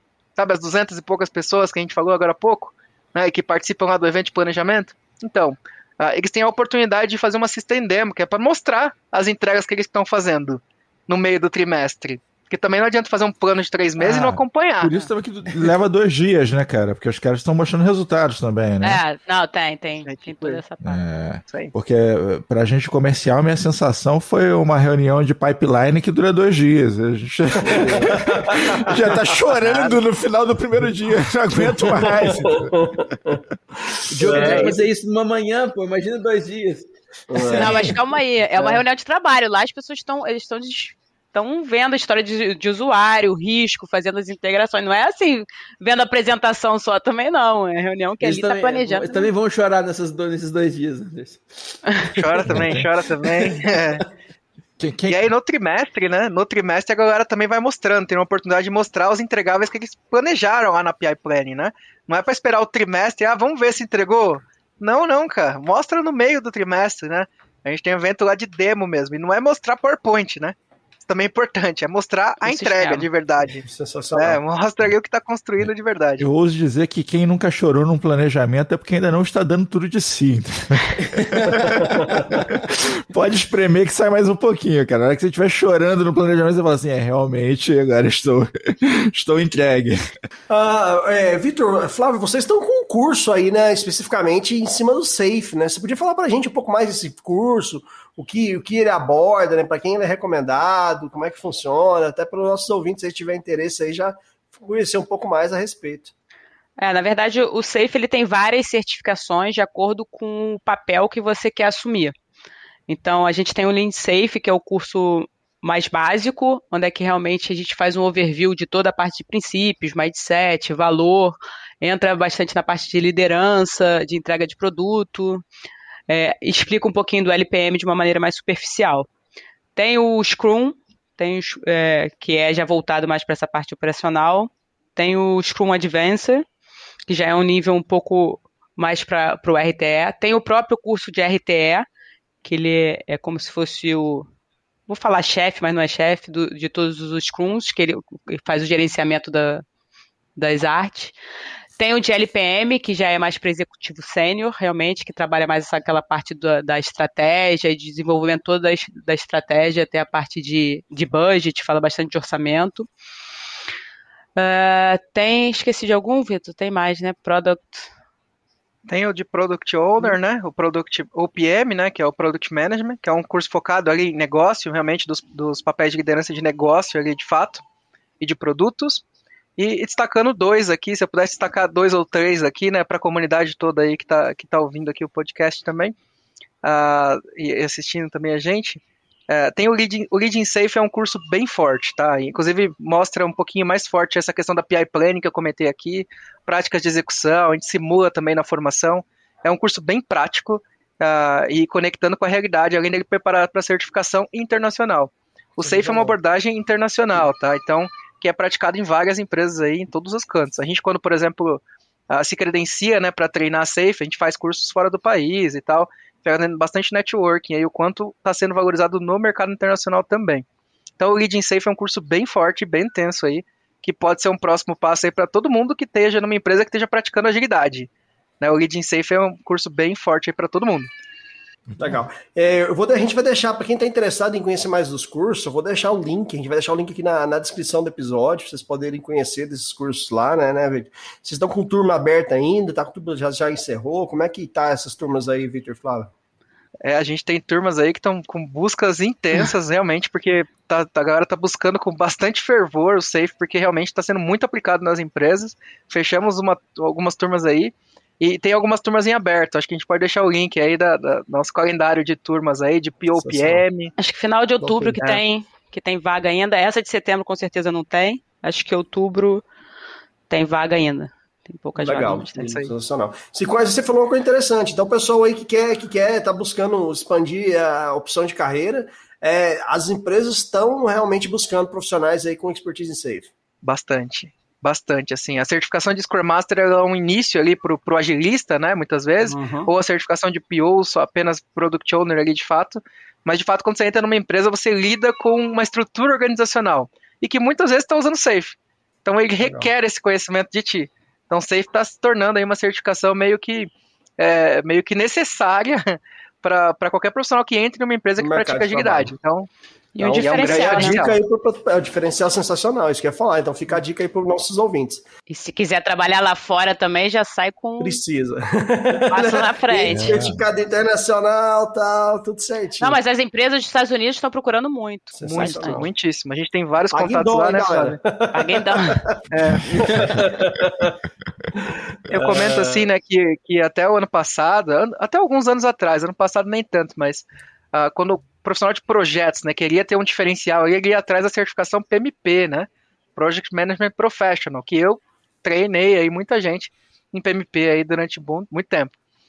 sabe, as duzentas e poucas pessoas que a gente falou agora há pouco, né, que participam lá do evento de planejamento. Então, uh, eles têm a oportunidade de fazer uma System Demo, que é para mostrar as entregas que eles estão fazendo no meio do trimestre. Porque também não adianta fazer um plano de três meses ah, e não ah, acompanhar. Por isso também que leva dois dias, né, cara? Porque os caras estão mostrando resultados também, né? É, não, tem, tem. Tem toda essa parte. É, porque eh, pra gente comercial, minha sensação foi uma reunião de pipeline que dura dois dias. A gente já tá chorando no final do primeiro dia. Não aguento mais. o Diogo é. fazer isso numa manhã, pô. Imagina dois dias. Não, mas calma aí. É uma é. reunião de trabalho. Lá as pessoas estão. Eles estão estão vendo a história de, de usuário, risco, fazendo as integrações. Não é assim, vendo a apresentação só também, não. É reunião que eles ali está planejando. Eles também vão chorar nessas dois, nesses dois dias. chora também, chora também. É. Quem, quem... E aí no trimestre, né? No trimestre a galera também vai mostrando, tem uma oportunidade de mostrar os entregáveis que eles planejaram lá na PI Planning, né? Não é para esperar o trimestre, ah, vamos ver se entregou. Não, não, cara. Mostra no meio do trimestre, né? A gente tem um evento lá de demo mesmo. E não é mostrar PowerPoint, né? Também é importante, é mostrar a entrega de verdade. Sensacional. É, mostra aí o que está construído de verdade. Eu ouso dizer que quem nunca chorou num planejamento é porque ainda não está dando tudo de si. Pode espremer que sai mais um pouquinho, cara. Na hora que você estiver chorando no planejamento, você fala assim: é, realmente, agora estou, estou entregue. Uh, é, Vitor, Flávio, vocês estão com um curso aí, né, especificamente em cima do Safe, né? Você podia falar para a gente um pouco mais desse curso, o que, o que ele aborda, né? Para quem ele é recomendado, como é que funciona, até para os nossos ouvintes, se tiver interesse aí, já conhecer um pouco mais a respeito. É, na verdade, o SAFE ele tem várias certificações de acordo com o papel que você quer assumir. Então, a gente tem o Lean Safe, que é o curso mais básico, onde é que realmente a gente faz um overview de toda a parte de princípios, mindset, valor, entra bastante na parte de liderança, de entrega de produto é, explica um pouquinho do LPM de uma maneira mais superficial. Tem o Scrum, tem é, que é já voltado mais para essa parte operacional. Tem o Scrum Advancer, que já é um nível um pouco mais para o RTE. Tem o próprio curso de RTE, que ele é como se fosse o. Vou falar chefe, mas não é chefe de todos os Scrums, que ele faz o gerenciamento da, das artes. Tem o de LPM, que já é mais para executivo sênior, realmente, que trabalha mais aquela parte da, da estratégia e de desenvolvimento toda da, da estratégia, até a parte de, de budget, fala bastante de orçamento. Uh, tem, esqueci de algum, Vitor? Tem mais, né? Product. Tem o de Product Owner, né? O Product OPM, né? Que é o Product Management, que é um curso focado ali em negócio, realmente, dos, dos papéis de liderança de negócio ali, de fato, e de produtos. E destacando dois aqui, se eu pudesse destacar dois ou três aqui, né, para a comunidade toda aí que está que tá ouvindo aqui o podcast também, uh, e assistindo também a gente, É, tem o Leading, o Leading Safe é um curso bem forte, tá? Inclusive mostra um pouquinho mais forte essa questão da PI Planning que eu comentei aqui, práticas de execução, a gente simula também na formação. É um curso bem prático uh, e conectando com a realidade, além dele preparar para certificação internacional. O Safe é uma abordagem internacional, tá? Então, que é praticado em várias empresas aí, em todos os cantos. A gente, quando, por exemplo, uh, se credencia, né, para treinar Safe, a gente faz cursos fora do país e tal, fazendo bastante networking aí, o quanto está sendo valorizado no mercado internacional também. Então, o Leading Safe é um curso bem forte, bem intenso aí, que pode ser um próximo passo aí para todo mundo que esteja numa empresa que esteja praticando agilidade. Né, o Leading Safe é um curso bem forte aí para todo mundo. Legal. É, eu vou, a gente vai deixar, para quem está interessado em conhecer mais dos cursos, eu vou deixar o link, a gente vai deixar o link aqui na, na descrição do episódio, para vocês poderem conhecer desses cursos lá, né, né, Victor? Vocês estão com turma aberta ainda, tá com turma, já, já encerrou? Como é que tá essas turmas aí, Victor Flávio? É, a gente tem turmas aí que estão com buscas intensas, realmente, porque tá, a galera tá buscando com bastante fervor o Safe, porque realmente está sendo muito aplicado nas empresas. Fechamos uma, algumas turmas aí, e tem algumas turmas em aberto. Acho que a gente pode deixar o link aí da, da nosso calendário de turmas aí, de POPM. Acho que final de outubro que, tem, que tem vaga ainda. Essa de setembro com certeza não tem. Acho que outubro tem vaga ainda. Tem poucas Legal, vagas. Legal, sensacional. Se você falou uma coisa interessante. Então, o pessoal aí que quer, que quer, tá buscando expandir a opção de carreira, é, as empresas estão realmente buscando profissionais aí com expertise em safe. Bastante bastante, assim. A certificação de Scrum Master é um início ali pro, pro agilista, né, muitas vezes, uhum. ou a certificação de PO, só apenas Product Owner ali de fato, mas de fato quando você entra numa empresa, você lida com uma estrutura organizacional, e que muitas vezes está usando Safe. Então ele Legal. requer esse conhecimento de ti. Então Safe está se tornando aí uma certificação meio que, é, meio que necessária para qualquer profissional que entre numa empresa que pratica agilidade. Então, e então, o diferencial, é né? dica aí pro, é o diferencial sensacional, isso que eu ia falar. Então fica a dica aí para os nossos ouvintes. E se quiser trabalhar lá fora também, já sai com. Precisa. Passo na frente. Certificado internacional, tal, tudo certinho. Não, mas as empresas dos Estados Unidos estão procurando muito. Muito, muitíssimo. A gente tem vários contatos lá, né, Flávio? Aguendão. É. Eu comento assim, né, que, que até o ano passado, até alguns anos atrás, ano passado nem tanto, mas uh, quando profissional de projetos, né? Queria ter um diferencial, ele ia atrás da certificação PMP, né? Project Management Professional, que eu treinei aí muita gente em PMP aí durante bom, muito tempo.